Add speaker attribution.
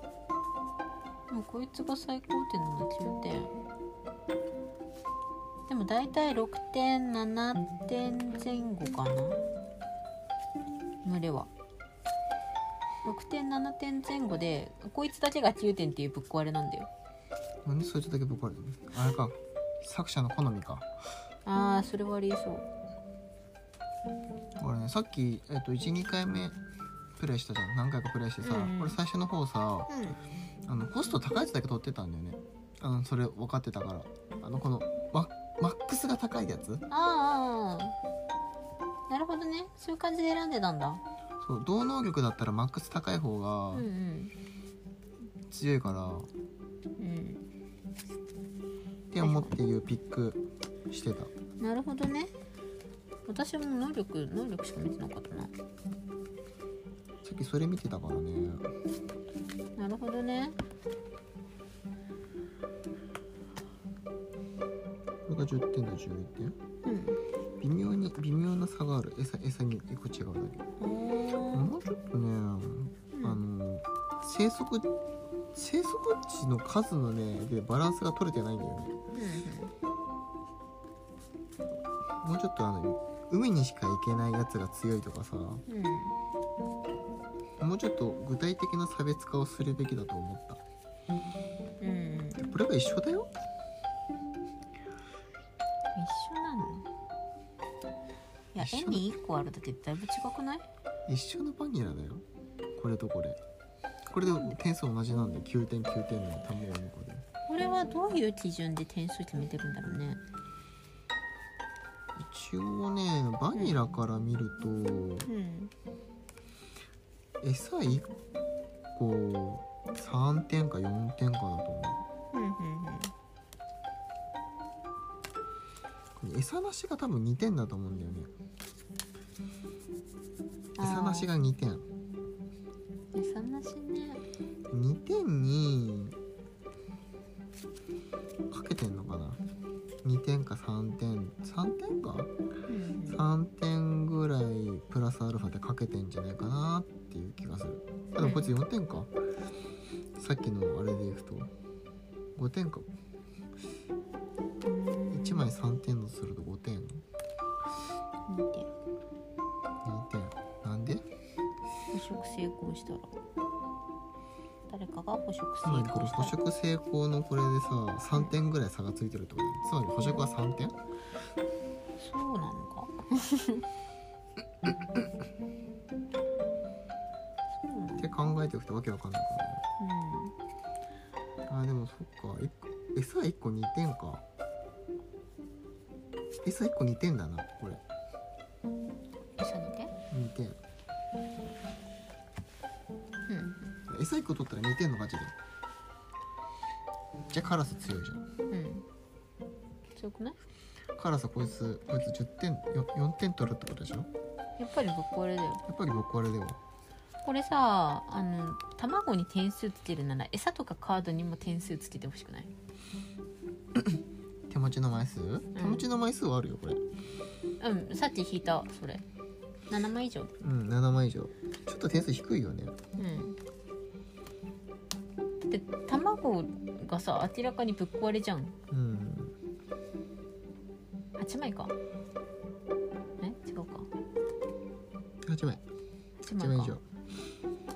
Speaker 1: でもこいつが最高点なの9点ででも大体6点7点前後かな群れは6点7点前後でこいつだけが9点っていうぶっ壊れなんだよ
Speaker 2: なんでそいつだけぶっ壊れてるのあれか作者の好みか
Speaker 1: ああそれはありえそう
Speaker 2: 俺ねさっき、えっと12回目プレイしたじゃん何回かプレイしてさ、
Speaker 1: うん
Speaker 2: 俺最初の方さ
Speaker 1: う
Speaker 2: あのコスト高いやつだけ取ってたんだよねあのそれ分かってたからあのこのママックスが高いやつ
Speaker 1: んあーあーなるほどねそういう感じで選んでたんだ
Speaker 2: そう同能力だったらマックス高い方
Speaker 1: うん
Speaker 2: が
Speaker 1: うん
Speaker 2: 強いから、
Speaker 1: うん
Speaker 2: って思っていうピックしてた
Speaker 1: なるほどね私も能力能力しか見てなかったな
Speaker 2: さっきそれ見てたからね
Speaker 1: なるほどね
Speaker 2: これが10点と11点
Speaker 1: うん
Speaker 2: 微妙に微妙な差がある餌餌に1個違うだけ
Speaker 1: お
Speaker 2: もうちょっとね
Speaker 1: ー
Speaker 2: あの生息生息地の数のねでバランスが取れてないんだよね
Speaker 1: う
Speaker 2: もうちょっとあの海にしか行けないやつが強いとかさも
Speaker 1: んうん
Speaker 2: うちょっと具体的な差別化をするべきだと思った
Speaker 1: うんうん一緒
Speaker 2: これが一緒だよ
Speaker 1: なのいや
Speaker 2: 一緒
Speaker 1: 円に1個あるだけでだいぶ違くない
Speaker 2: 一緒のバニラだよこれとこれこれで点数同じなんで9点9点の卵2個で
Speaker 1: これはどういう基準で点数決めてるんだろうね
Speaker 2: 一応ねバニラから見ると、
Speaker 1: うん
Speaker 2: 餌1個3点か4点かだと思
Speaker 1: うんうん
Speaker 2: う餌なしが多分2点だと思うんだよね
Speaker 1: あー
Speaker 2: 餌なしが2点
Speaker 1: うん餌なしね
Speaker 2: 2点にかけてんのかな2点か3点3点か
Speaker 1: うん
Speaker 2: 3点ぐらいプラスアルファでかけてんじゃないかなっていう気がするあでもこいつ4点かさっきのあれでいくと5点か
Speaker 1: うん
Speaker 2: 1枚3点とすると5点
Speaker 1: 見て
Speaker 2: 2点なんで
Speaker 1: 捕食成功したら誰かが捕食
Speaker 2: つまり
Speaker 1: 成
Speaker 2: これ
Speaker 1: 功
Speaker 2: 捕
Speaker 1: したら
Speaker 2: 食成功のこれでさ3点ぐらい差がついてるってことだよねつまり捕食は3点
Speaker 1: そうなのかそうなの
Speaker 2: って考えておくとわけわかんないからね
Speaker 1: うん
Speaker 2: あーでもそっかい餌1個2点か餌1個2点だなこれ
Speaker 1: 餌にて
Speaker 2: 2点
Speaker 1: う
Speaker 2: 餌1個取ったら2点の勝ちだよじゃあカラス強いじゃん
Speaker 1: んうん強くない
Speaker 2: カラスこいつこいつ10点よ4点取るってことでしょや
Speaker 1: やっぱり僕これだよ
Speaker 2: っぱり僕あれでは
Speaker 1: これさあの卵に点数つけるなら餌とかカードにも点数つけてほしくない
Speaker 2: 手持ちの枚数手持ちの枚数はあるよこれ
Speaker 1: うんさっき引いたそれ7枚以上
Speaker 2: うん7枚以上ちょっと点数低いよね
Speaker 1: うんだって卵がさ明らかにぶっ壊れじゃん
Speaker 2: うん
Speaker 1: 8枚かえ違うか
Speaker 2: 8枚
Speaker 1: 8
Speaker 2: 8
Speaker 1: 枚
Speaker 2: 枚以
Speaker 1: か
Speaker 2: 上あ